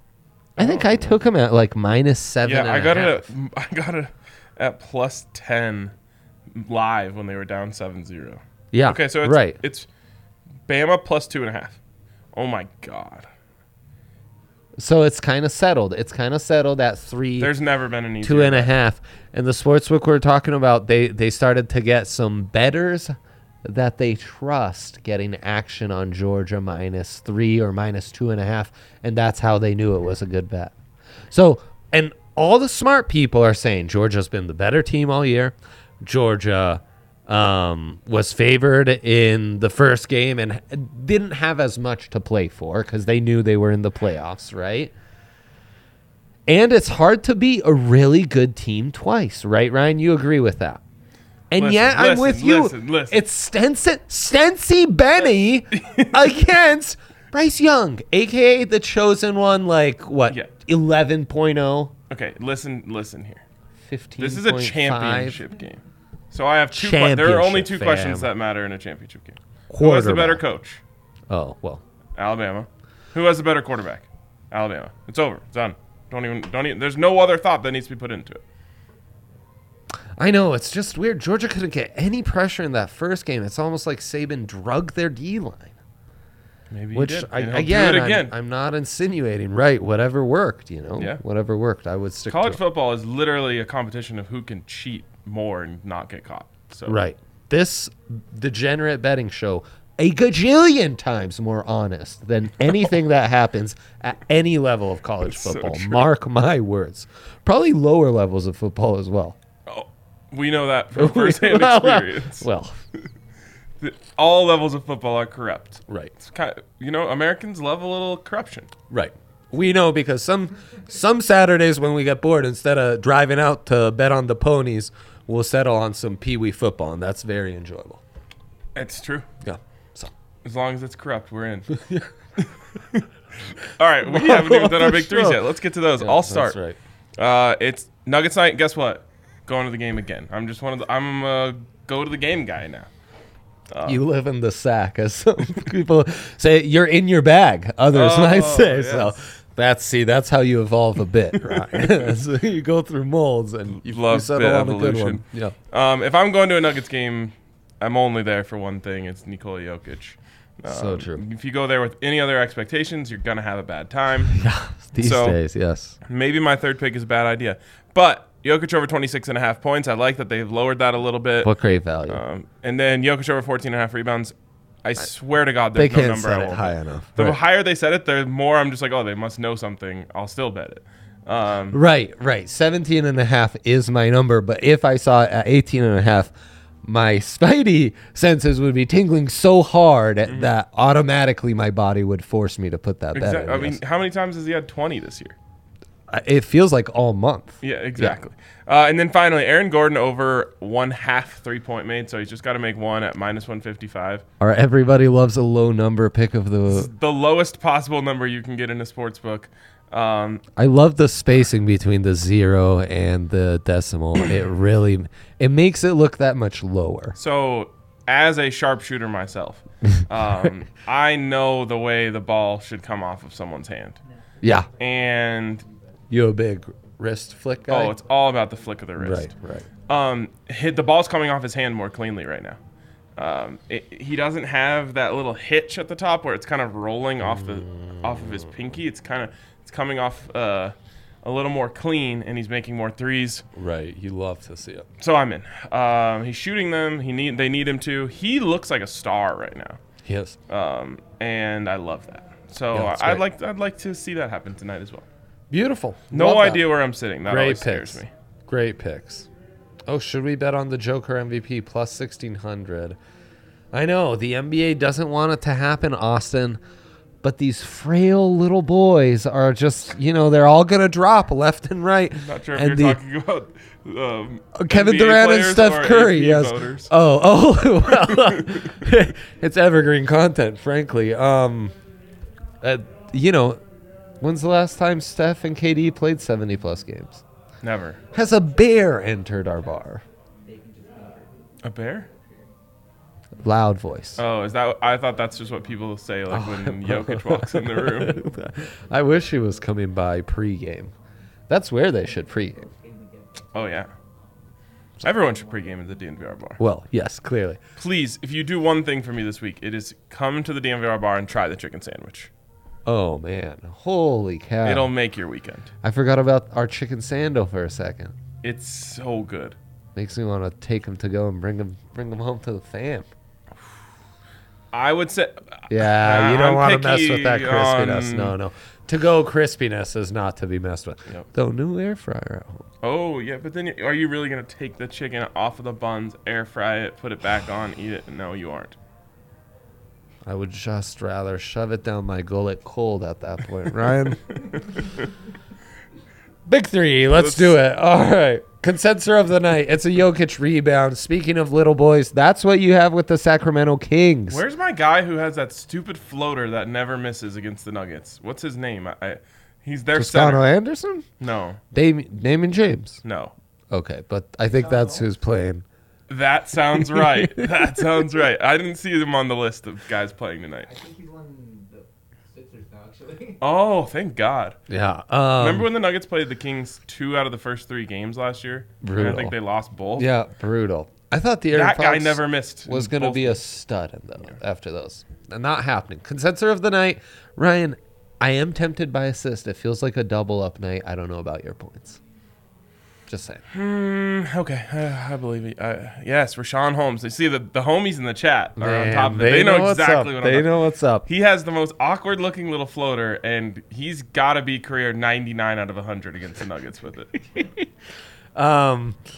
I think I took him at like minus seven. Oh. yeah, and I a got half. it. At, I got it at plus ten live when they were down 7-0. Yeah. Okay, so it's, Ah, right. it's Bama plus two and a half. Oh my god. So it's kind of settled. It's kind of settled at three, There's never been an easier. two and a half. And the sportsbook we're talking about, they they started to get some betters that they trust getting action on Georgia minus three or minus two and a half, and that's how they knew it was a good bet. So and all the smart people are saying Georgia's been the better team all year. Georgia um, was favored in the first game and didn't have as much to play for because they knew they were in the playoffs, right? And it's hard to be a really good team twice, right, Ryan? You agree with that. And Listen, yet I'm listen, with you. listen, listen. It's Stenson Stensy Benny against Bryce Young, aka the chosen one, like what oh? Yeah. 11.0, Okay, listen, listen here. 15. This is a championship game. So I have two. que- there are only Championship, two fam. questions that matter in a championship game. Who has the better Quarterback. coach? Oh well. Alabama. Who has the better quarterback? Alabama. It's over. It's done. Don't even. Don't even. There's no other thought that needs to be put into it. I know it's just weird. Georgia couldn't get any pressure in that first game. It's almost like Saban drugged their D line. Maybe he Which did, I, and he'll again, do it I'm- again. I'm, not insinuating. Right, whatever worked, you know, Yeah. whatever worked, I would stick College to. football is literally a competition of who can cheat more and not get caught. So It. Right, this degenerate betting show a gajillion times more honest than anything that happens at any level of college so football. true. Mark my words. Probably lower levels of football as well. Oh, we know that from firsthand experience. Well, Th- All levels of football are corrupt. right, It's kind of, you know, Americans love a little corruption. right. We know because some some Saturdays when we get bored, instead of driving out to bet on the ponies, we'll settle on some pee wee football, and that's very enjoyable. It's true. Yeah. So As long as it's corrupt, we're in. All right, we haven't even done our big threes yet. Let's get to those. I'll start. That's right. Uh, it's Nuggets night. Guess what? Going to the game again. I'm just one of the. I'm a go to the game guy now. you live in the sack, as some people say. You're in your bag. Others Oh, might say so. yes. That's see, that's how you evolve a bit, right? so you go through molds and you, you Love settle bit on a good evolution. one. Yeah. Um, if I'm going to a Nuggets game, I'm only there for one thing. It's Nikola Jokic. So Um, true. If you go there with any other expectations, you're gonna have a bad time. These So- days, yes. Maybe my third pick is a bad idea, but Jokic over 26 and a half points. I like that they've lowered that a little bit. What great value. Um, and then Jokic over 14 and a half rebounds. I swear to God, they there's no can't number I set it won't high enough. The right. higher they set it, the more I'm just like, oh, they must know something. I'll still bet it. Um, right, right. 17 and a half is my number, but if I saw it at 18 and a half, my spidey senses would be tingling so hard Mm-hmm. that automatically my body would force me to put that bet. exactly. in, I mean, yes. how many times has he had 20 this year? I- it feels like all month. Yeah, exactly. Uh, and then finally, Aaron Gordon over one half three point made, so he's just got to make one at minus 155. Or everybody loves a low number pick of the. The lowest possible number you can get in a sports book. Um, I love the spacing between the zero and the decimal. it really, it makes it look that much lower. So, as a sharpshooter myself, um, I know the way the ball should come off of someone's hand. Yeah, And, you a big wrist flick guy. oh, it's all about the flick of the wrist. right, right. Um, hit, the ball's coming off his hand more cleanly right now. Um, it, he doesn't have that little hitch at the top where it's kind of rolling off the off of Mm. his pinky. It's kind of it's coming off uh, a little more clean, and he's making more threes. Right. You love to see it. So I'm in. Um, he's shooting them. He need they need him to. He looks like a star right now. Yes. um, and I love that. So Yeah, that's I'd great. like I'd like to see that happen tonight as well. Beautiful. No Love that. idea where I'm sitting. That Great always scares picks. me. Great picks. Oh, should we bet on the Joker MVP plus 1600? I know the NBA doesn't want it to happen, Austin, but these frail little boys are just, you know, they're all going to drop left and right. Not sure if and you're the- Uh, talking about um, Kevin NBA Durant and players or Steph Curry. AP yes. voters. Oh, oh. well, it's evergreen content, frankly. Um, uh, you know, when's the last time Steph and KD played seventy plus games? Never Has a bear entered our bar? a bear. Loud voice. Oh, is that? I thought that's just what people say like Oh, when Jokic walks in the room. I wish he was coming by pregame. That's where they should pregame. Oh yeah. Everyone should pregame at the DNVR bar. Well, yes, clearly. Please, if you do one thing for me this week, it is come to the DNVR bar and try the chicken sandwich. Oh man, holy cow! It'll make your weekend. I forgot about our chicken sando for a second. It's so good. Makes me want to take him to go and bring him bring him home to the fam. I would say Yeah, you I'm don't want to mess with picky that crispiness. on- No, no. To go crispiness is not to be messed with. Yep. Though new air fryer at home. Oh yeah, but then are you really gonna take the chicken off of the buns, air fry it, put it back on, eat it? No, you aren't. I would just rather shove it down my gullet cold at that point, Ryan. Big three, let's Let's- do it. All right. Consensor of the night. It's a Jokic rebound. Speaking of little boys, that's what you have with the Sacramento Kings. Where's my guy who has that stupid floater that never misses against the Nuggets? What's his name? I, I he's their Toscano center. Anderson? No, Dam- Damon James. no, Okay, but I think that's who's playing. that sounds right. that sounds right. I didn't see him on the list of guys playing tonight. I think he's on the Sixers now, actually. Oh, thank God! Yeah. Um, Remember when the Nuggets played the Kings two out of the first three games last year? And I Brutal. think they lost both. Yeah, brutal. I thought the Aaron that guy Fox never missed. was going to both be a stud in those, after those. And not happening. Consensor of the night, Ryan. I am tempted by assist. It feels like a double up night. I don't know about your points. Just saying. Mm, okay, uh, I believe it. Uh, yes, Rashawn Holmes. They see the the homies in the chat are on top of it. They, know, exactly what I'm they talking- know what's up. He has the most awkward looking little floater, and he's got to be career 99 out of 100 against the Nuggets with it. Um,